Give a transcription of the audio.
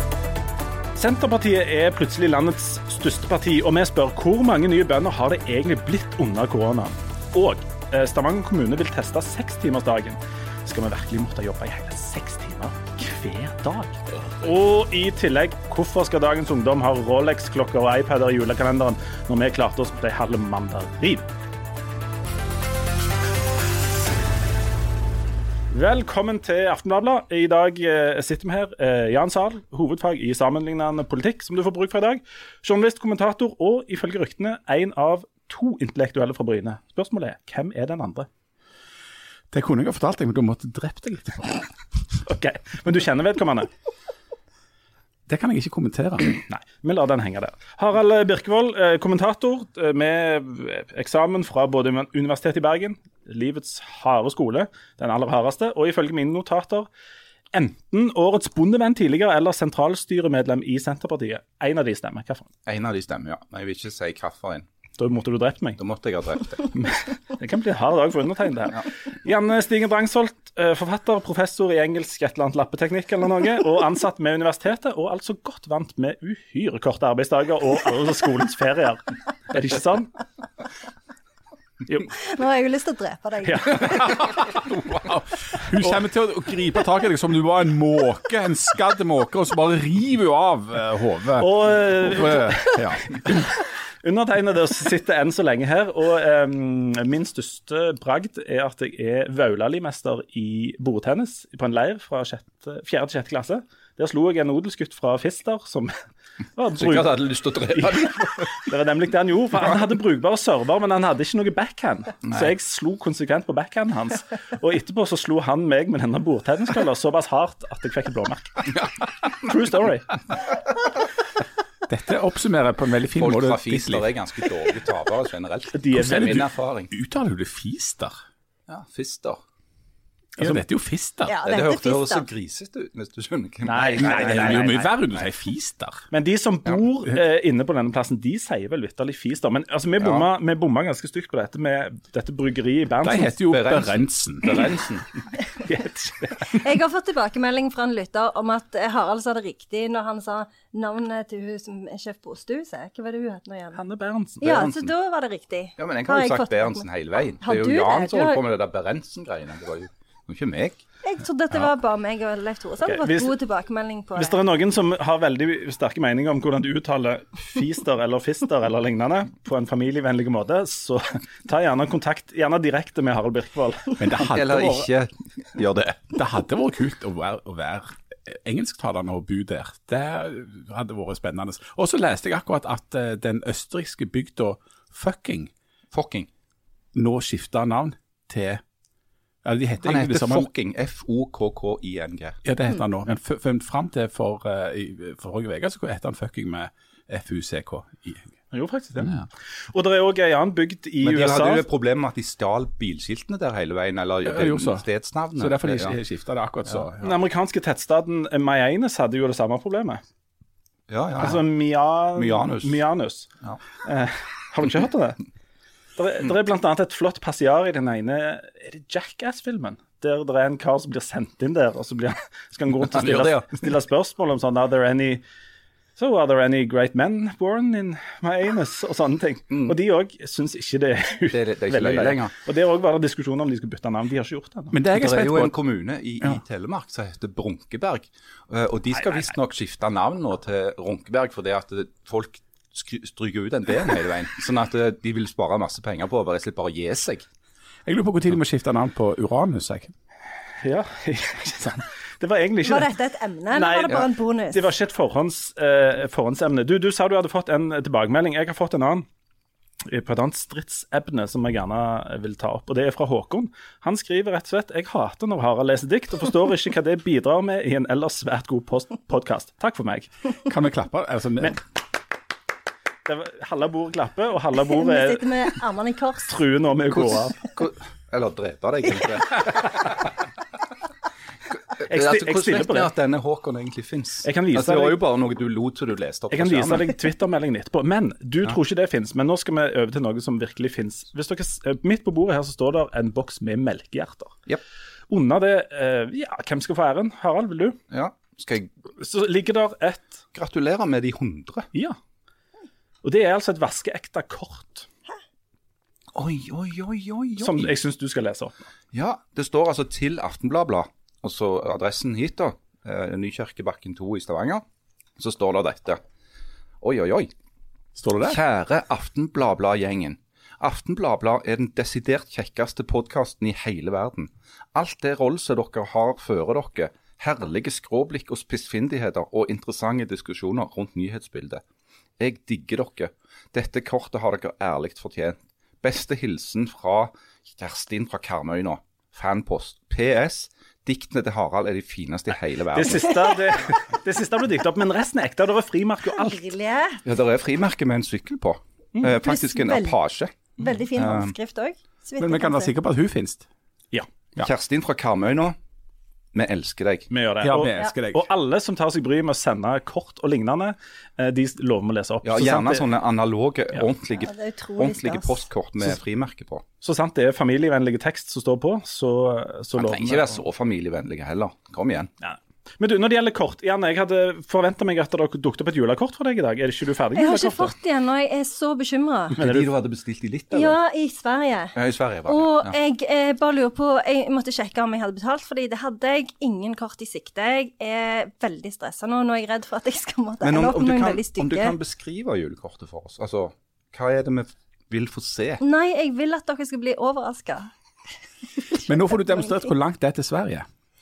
Senterpartiet er plutselig landets største parti, og vi spør hvor mange nye bønder har det egentlig blitt under korona? Og eh, Stavanger kommune vil teste sekstimersdagen. Skal vi virkelig måtte jobbe i hele seks timer hver dag? Og i tillegg, hvorfor skal dagens ungdom ha Rolex-klokker og iPader i julekalenderen når vi klarte oss på ei halv mandarin? Velkommen til Aftenbladet. I dag eh, sitter vi her. Eh, Jan Sahl, hovedfag i sammenlignende politikk, som du får bruk for i dag. Journalist, kommentator og ifølge ryktene en av to intellektuelle fra Bryne. Spørsmålet er hvem er den andre? Det kunne jeg ha fortalt deg, men du måtte drept deg litt. Ok, Men du kjenner vedkommende? Det kan jeg ikke kommentere. Nei, vi lar den henge der. Harald Birkevold, eh, kommentator eh, med eksamen fra både Universitetet i Bergen, livets harde skole, den aller hardeste, og ifølge mine notater enten årets bondevenn tidligere eller sentralstyremedlem i Senterpartiet. En av de stemmer. Hvilken? En av de stemmer, ja. Men jeg vil ikke si hvilken. Da måtte du drept meg. Da måtte jeg ha drept deg. Det kan bli en hard dag for undertegnede her. Janne Stigen Drangsholt, eh, forfatter, professor i engelsk et eller annet lappeteknikk eller noe, og ansatt med universitetet, og altså godt vant med uhyre korte arbeidsdager og alle skolens ferier. Er det ikke sånn? Jo. Nå har jeg jo lyst til å drepe deg. Ja. Hun kommer til å gripe tak i deg som du var en måke, en skadd måke, og så bare river hun av uh, hodet. Og eh, ja. Undertegnede sitter enn så lenge her, og um, min største bragd er at jeg er Vaulali-mester i bordtennis på en leir fra sjette, fjerde til 6. klasse. Der slo jeg en odelsgutt fra Fister som var Sikkert hadde lyst til å drepe deg. Det var nemlig det han gjorde. For han hadde brukbare server, men han hadde ikke noe backhand. Så jeg slo konsekvent på backhanden hans. Og etterpå så slo han meg med denne bordtenniskølla såpass hardt at jeg fikk et blåmerke. True story. Dette oppsummerer på en veldig fin Folk måte fra Fister er ganske dårlige tapere generelt. De er er min erfaring. Uttaler du det fister? Ja, Fister. Altså, dette er jo fister. Ja, Det, hørtes høres så grisete ut, hvis du skjønner hva Nei, Nei, det er jo mye verre når du sier fister. Men de som bor eh, inne på denne plassen, de sier vel vitterlig Fister. Men altså, vi bomma, vi bomma ganske stygt på dette med dette bryggeriet i De Berntsen. heter jo Berentsen. Berensen. Jeg har fått tilbakemelding fra en lytter om at Harald sa det riktig når han sa navnet til hun som er sjef på Ostehuset. Hva var det hun het nå igjen? Hanne Berntsen. Ja, så da var det riktig. Ja, men jeg Har har jo sagt fått Berentsen hele veien. Det er jo Jan som holder på med det der Berentsen-greiene. Det var ikke meg. Jeg trodde at det var bare meg og Leif Tore Okay. hvis- god tilbakemelding på Hvis det. det er noen som har veldig sterke meninger om hvordan du uttaler fister eller fister eller lignende på en familievennlig måte, så ta gjerne kontakt, gjerne direkte med Harald Birkvold. Men det hadde, Eller vært, ikke gjør det. det hadde vært kult å være, å være engelsktalende og bo der. Det hadde vært spennende. Og så leste jeg akkurat at eh, den østerrikske bygda Fucking Fucking. nå skifta navn til ja, de heter Han det heter samme- Fucking. F-O-K-K-I-N-G. Ja, det heter han nå. Men f- fram til for, uh, i, forrige uke så heter han fucking med F-U-C-K. i- Han gjorde faktisk det. Og det er òg ei annen bygd i USA Men de USA. hadde jo et problem med at de stjal bilskiltene der hele veien, eller Ja, det så. stedsnavnene. Så derfor de Ja. skifta det akkurat så. Den Ja. amerikanske tettstaden Mayanes hadde jo det samme problemet. Ja, ja. Altså Mia... Mianus. Mianus. Ja. Eh, har du ikke hørt om det? Det er, der er annet et flott passiar i den ene Er det Jackass-filmen? Der det er en kar som blir sendt inn der, og så blir, skal han gå rundt og stille, det, stille spørsmål om sånn Are there any So are there any great men born in my anus? Og sånne ting. Og de òg syns ikke det er, Mm. Det er- det er ikke veldig løye lenger. Og der òg var det diskusjon om de skulle bytte navn. De har ikke gjort det ennå. Men det jeg er Det er jo en kommune i, i Telemark som heter Brunkeberg. eh, Og de skal visstnok skifte navn nå til Runkeberg fordi at folk stryker ut en D-en hele veien. Sånn at eh, de vil spare masse penger på å bare slippe bare gi seg. Jeg lurer på når de må skifte navn på Uranus. Jeg. Ja, ikke sant. Det var egentlig ikke Var dette et emne, eller Nei, var det bare ja. en bonus? Det var ikke et forhånds, eh, forhåndsemne. Du, du sa du hadde fått en tilbakemelding. Jeg har fått en annen eh, på et annet stridsemne som jeg gjerne vil ta opp, og det er fra Håkon. Han skriver rett og slett Jeg hater når Harald leser dikt, og forstår ikke hva det bidrar med i en ellers svært god podkast. Takk for meg. Kan vi klappe? Altså, Men- Det halve bordet klapper, og halve Vi bordet er sitter med armene i kors. truer nå med å gå av. Eller drepe deg, egentlig. Jeg, sti, Altså, jeg stiller på det. at denne Håkon egentlig fins? Jeg kan vise altså, det var deg- jo bare noe du lot som du leste opp Jeg kan vise deg Twitter-meldingen etterpå. Men du tror ikke det fins. Men nå skal vi over til noe som virkelig fins. Midt på bordet her så står det en boks med melkehjerter. Yep. Under det eh, Ja, hvem skal få æren? Harald, vil du? Ja. Skal jeg Så ligger der et Gratulerer med de 100? Ja. Og det er altså et vaskeekte kort Oi, oi, oi, oi. oi. som jeg syns du skal lese opp. Ja, det står altså til Aftenbladblad, og så adressen hit, da. Eh, Nykirkebakken 2 i Stavanger. Så står det dette. Oi, oi, oi. Står det der? Kjære Aftenbladblad-gjengen. Aftenbladblad er den desidert kjekkeste podkasten i hele verden. Alt det rollset dere har føre dere, herlige skråblikk og spissfindigheter og interessante diskusjoner rundt nyhetsbildet. Jeg digger dere. Dette kortet har dere ærlig fortjent. Beste hilsen fra Kjerstin fra Karmøy nå. Fanpost. PS. Diktene til Harald er de fineste i hele Det verden. siste, det, det siste ble diktet opp, men resten er ekte. Det er frimerke og alt. Ja, Det er frimerke med en sykkel på. Eh, faktisk en Apache. Veldig fin håndskrift òg. Men vi kan være sikre på at hun finnes. Ja, Ja. Kjerstin fra Karmøy nå. Vi elsker deg. vi gjør det. Ja, og, vi elsker deg. og alle som tar seg bryet med å sende kort og lignende, eh, de lover vi å lese opp. Ja, så, sant Gjerne det, sånne analoge, ordentlige, Ja, er utrolig ordentlige postkort med frimerke på. så sant det er familievennlig tekst som står på, så, så Man trenger ikke være så familievennlige heller. Kom igjen. Ja. Men du, når det gjelder kort, Janne, jeg hadde forventa meg at det dukket opp et julekort for deg i dag. Er det ikke du ferdig Jeg har ikke julekortet? fått det ennå, jeg er så bekymra. Det de du hadde bestilt i litt, eller? Ja, i Sverige. Ja, I Sverige, var Og det. Ja. jeg eh, bare lurer på Jeg måtte sjekke om jeg hadde betalt, fordi det hadde jeg ingen kort i sikte. Jeg er veldig stressa nå. Nå er jeg redd for at jeg skal måtte Men om, ende opp med du noen kan, veldig om du kan beskrive julekortet for oss. Altså, hva er det vi vil få se? Nei, jeg vil at dere skal bli overraska. Men nå får du demonstrert hvor langt det er til Sverige.